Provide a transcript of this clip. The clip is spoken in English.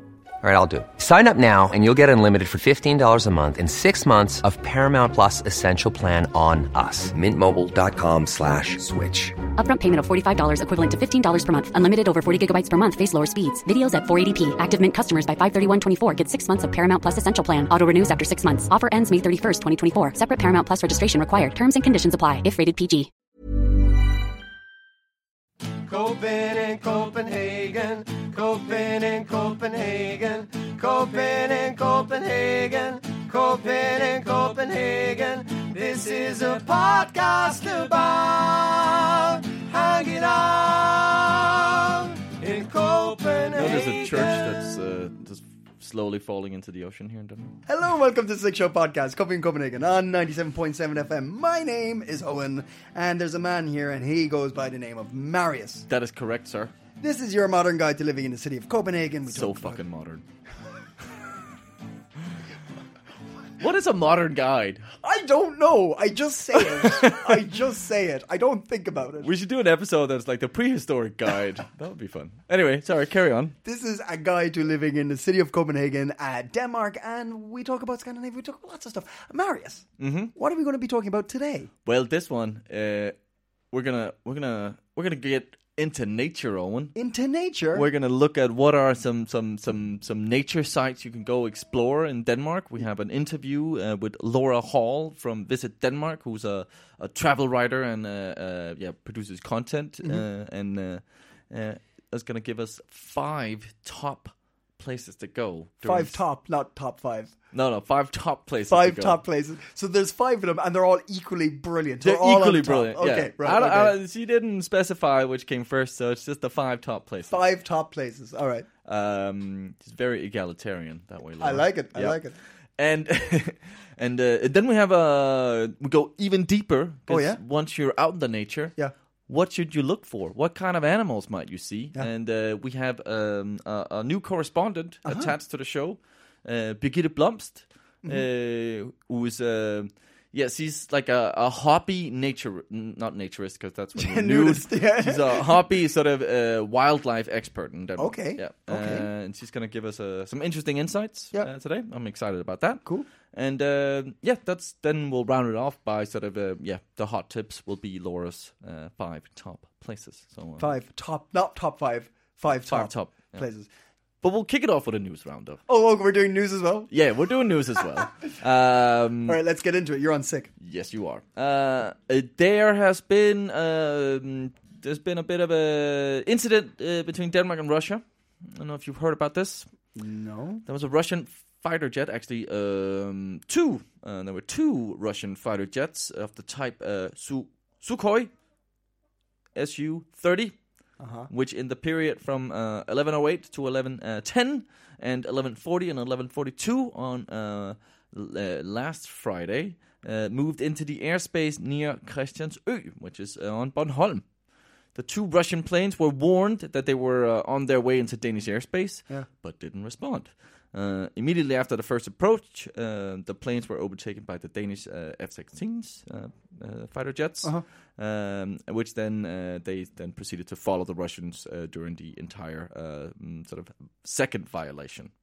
All right, I'll do. it. Sign up now and you'll get unlimited for $15 a month in six months of Paramount Plus Essential Plan on us. Mintmobile.com slash switch. Upfront payment of $45 equivalent to $15 per month. Unlimited over 40 gigabytes per month. Face lower speeds. Videos at 480p. Active Mint customers by 531.24 get six months of Paramount Plus Essential Plan. Auto renews after six months. Offer ends May 31st, 2024. Separate Paramount Plus registration required. Terms and conditions apply if rated PG. Copen in Copenhagen, Copen in Copenhagen, Copen in Copenhagen, Copen in Copenhagen. This is a podcast about hanging out in Copenhagen. No, Oh, there's a church that's uh, just slowly falling into the ocean here in Denmark. Hello and welcome to the Six Show Podcast, Coffee in Copenhagen on 97.7 FM. My name is Owen, and there's a man here, and he goes by the name of Marius. That is correct, sir. This is your modern guide to living in the city of Copenhagen. We So talked about- fucking modern. what is a modern guide? I don't know. I just say it. I just say it. I don't think about it. We should do an episode that's like the prehistoric guide. that would be fun. Anyway, sorry, carry on. This is a guide to living in the city of Copenhagen, uh, Denmark, and we talk about Scandinavia. We talk about lots of stuff. Marius, Mm-hmm. what are we going to be talking about today? Well, this one uh, we're gonna we're gonna we're gonna get into nature, Owen. Into nature. We're gonna look at what are some some some some nature sites you can go explore in Denmark. We have an interview uh, with Laura Hall from Visit Denmark, who's a, a travel writer and uh, uh, yeah produces content Mm-hmm. uh, and uh, uh, is gonna give us five top places to go. during- five top, not top five. No, no, five top places. to five go. top places. So there's five of them, and they're all equally brilliant. They're all on equally top. brilliant. Okay, yeah. right. I don't- I okay. don't- she didn't specify which came first, so it's just the five top places. five top places. All right, Um, it's very egalitarian that way. I Laura. like it. I Yeah. like it. And and uh, then we have a we go even deeper. 'cause Oh, yeah? Once you're out in the nature, Yeah. What should you look for? What kind of animals might you see? Yeah. And uh, we have um, a, a new correspondent Uh-huh. attached to the show, uh, Birgitte Blomst, Mm-hmm. uh, who is. Uh, yeah, she's like a, a hobby nature, n- not naturist, because that's when you're nude. Nudist, yeah. She's a hobby sort of uh, wildlife expert in Denmark. Okay, Yeah. okay. Uh, and she's going to give us uh, some interesting insights Yeah. uh, today. I'm excited about that. Cool. And uh, yeah, that's then we'll round it off by sort of uh, yeah, the hot tips will be Laura's uh, five top places. So uh, Five top, not top five. Five top, Five top, yeah. places. But we'll kick it off with a news roundup. Oh, oh, we're doing news as well. Yeah, we're doing news as well. um, All right, let's get into it. You're on sick. Yes, you are. Uh, uh, there has been um, there's been a bit of a incident uh, between Denmark and Russia. I don't know if you've heard about this. No. There was a Russian fighter jet, actually, um, two. Uh, there were two Russian fighter jets of the type uh, Su- Sukhoi Su 30, which in the period from uh, 1108 to 1110 and 1140 and 1142 on uh, l- uh, last Friday uh, moved into the airspace near Christiansø, which is uh, on Bornholm. The two Russian planes were warned that they were uh, on their way into Danish airspace, Yeah. but didn't respond. Uh, immediately after the first approach, uh, the planes were overtaken by the Danish uh, F-16s uh, uh, fighter jets, Uh-huh. um, which then uh, they then proceeded to follow the Russians uh, during the entire uh, mm, sort of second violation.